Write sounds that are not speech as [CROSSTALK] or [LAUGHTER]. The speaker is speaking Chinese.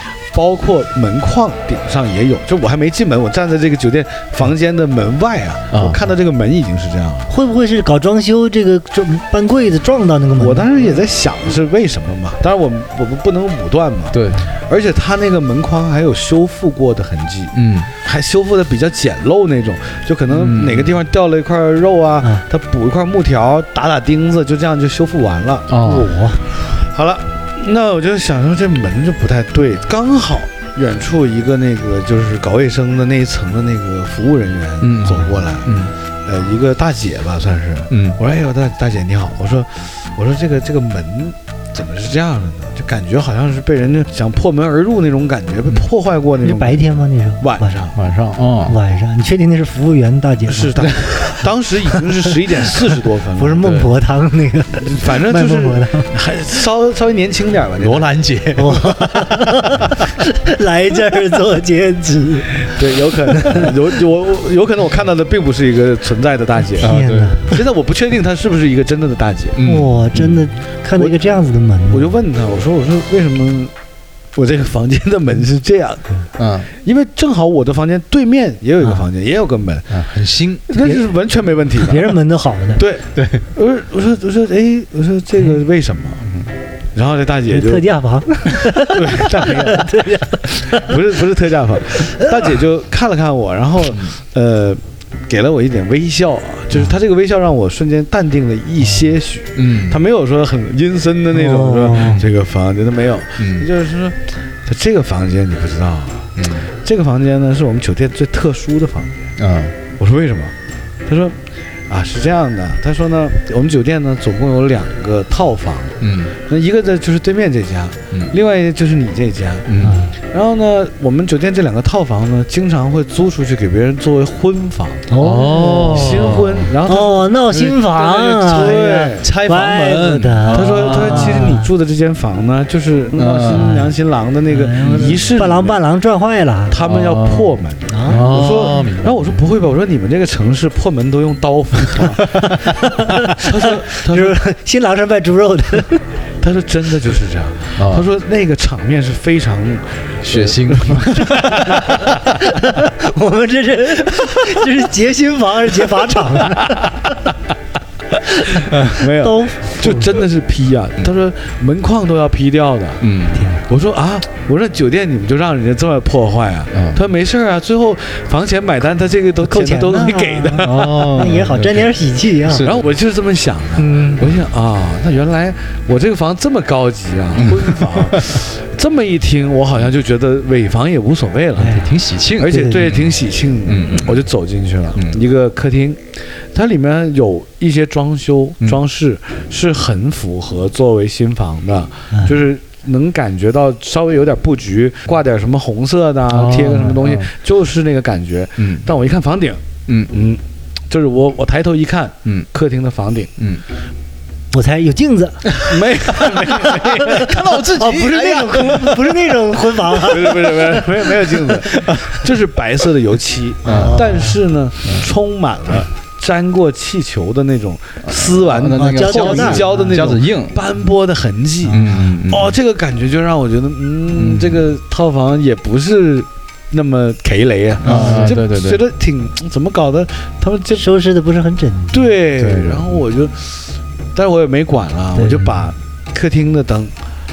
包括门框顶上也有。就我还没进门，我站在这个酒店房间的门外啊，啊我看到这个门已经是这样了。 [LAUGHS] 会不会是搞装修这个撞搬柜子撞到那个嗯门？我当时也在想是为什么嘛，当然我们我们不能武断嘛，对，而且它那个门框还有修复过的痕迹，嗯还修复的比较简陋那种，就可能嗯哪个地方掉了一块肉啊，嗯它补一块木条，打打钉子，就这样就修复完了。哦，我好了，那我就想说这门就不太对，刚好远处一个那个就是搞卫生的那一层的那个服务人员嗯走过来，嗯呃，一个大姐吧算是，嗯我说哎呦大大姐你好，我说我说这个这个门怎么是这样的呢？就感觉好像是被人家想破门而入那种感觉，被破坏过那是种。白天吗？那时候晚上晚上啊，晚上，你确定那是服务员大姐吗？是，的，当时已经是十一点四十多分了，不是孟婆汤那个反正卖就孟婆是汤？还稍稍微年轻点吧，那种兰姐， [LAUGHS] [LAUGHS] 来这儿做兼职，对，有可能 [LAUGHS] 有有我有可能我看到的并不是一个存在的大姐，啊天对哪！现在我不确定她是不是一个真正的大姐。嗯哇，真的看到一个这样子的门，嗯我就问她，我说我说为什么我这个房间的门是这样的？嗯因为正好我的房间对面也有一个房间，也有个门，啊，很新，那是完全没问题的。别人门都好的，嗯对对，我说我说我说哎，我说这个为什么？然后这大姐就啊特价房，对大姐不是不是特价房，大姐就看了看我，然后呃给了我一点微笑啊，就是她这个微笑让我瞬间淡定了一些许，嗯，她没有说很阴森的那种哦说这个房间她没有，嗯就是说她这个房间你不知道啊，嗯这个房间呢是我们酒店最特殊的房间。啊我说为什么？他说啊是这样的，他说呢，我们酒店呢总共有两个套房，嗯那一个呢就是对面这家，嗯另外一个就是你这家。嗯然后呢，我们酒店这两个套房呢，经常会租出去给别人作为婚房，哦新婚。然后哦，闹新房啊，啊对对哎呀拆房怪不门，得啊他说：“他说，其实你住的这间房呢，就是弄到新娘新郎的那个仪式里面，伴郎伴郎赚坏了他们要破门。啊，我哦说，明白然后我说不会吧？我说你们这个城市破门都用刀斧吗？他说，他就说是新郎是卖猪肉的， [LAUGHS] 他说真的就是这样。啊他说那个场面是非常，血腥，我们这是这是劫新房还是劫法场？啊 [LAUGHS] 没有，都就真的是劈啊。他说门框都要劈掉的。嗯我说啊，我说酒店你们就让人家这么破坏啊？嗯他说没事儿啊，最后房钱买单，他这个都扣钱钱都呢嗯会给的。哦那也好，沾点喜气啊。是 [LAUGHS] 然后我就是这么想的，嗯，我想啊，那原来我这个房这么高级啊，嗯婚房。这么一听，我好像就觉得尾房也无所谓了。哎挺喜庆，而且对对对挺喜庆的，嗯嗯我就走进去了、嗯一个客厅，它里面有一些装修嗯装饰是很符合作为新房的，嗯就是。能感觉到稍微有点布局，挂点什么红色的啊、哦贴个什么东西、哦就是那个感觉。嗯但我一看房顶，嗯嗯，就是我我抬头一看，嗯客厅的房顶嗯，我猜有镜子，没有，没有，看到我哦自哎哦，不是那种婚，不是那种婚房 [LAUGHS] 啊。不是不是不是， [LAUGHS] 没有没有镜子，就是白色的油漆，啊但是呢，充满了沾过气球的那种撕完的那个胶胶带胶的那种胶子硬，斑驳的痕迹。嗯哦，这个感觉就让我觉得，嗯，嗯这个套房也不是那么 K 雷啊，啊就对对对觉得挺怎么搞的，他们这收拾的不是很整齐。对对，然后我就，但是我也没管了，对我就把客厅的灯，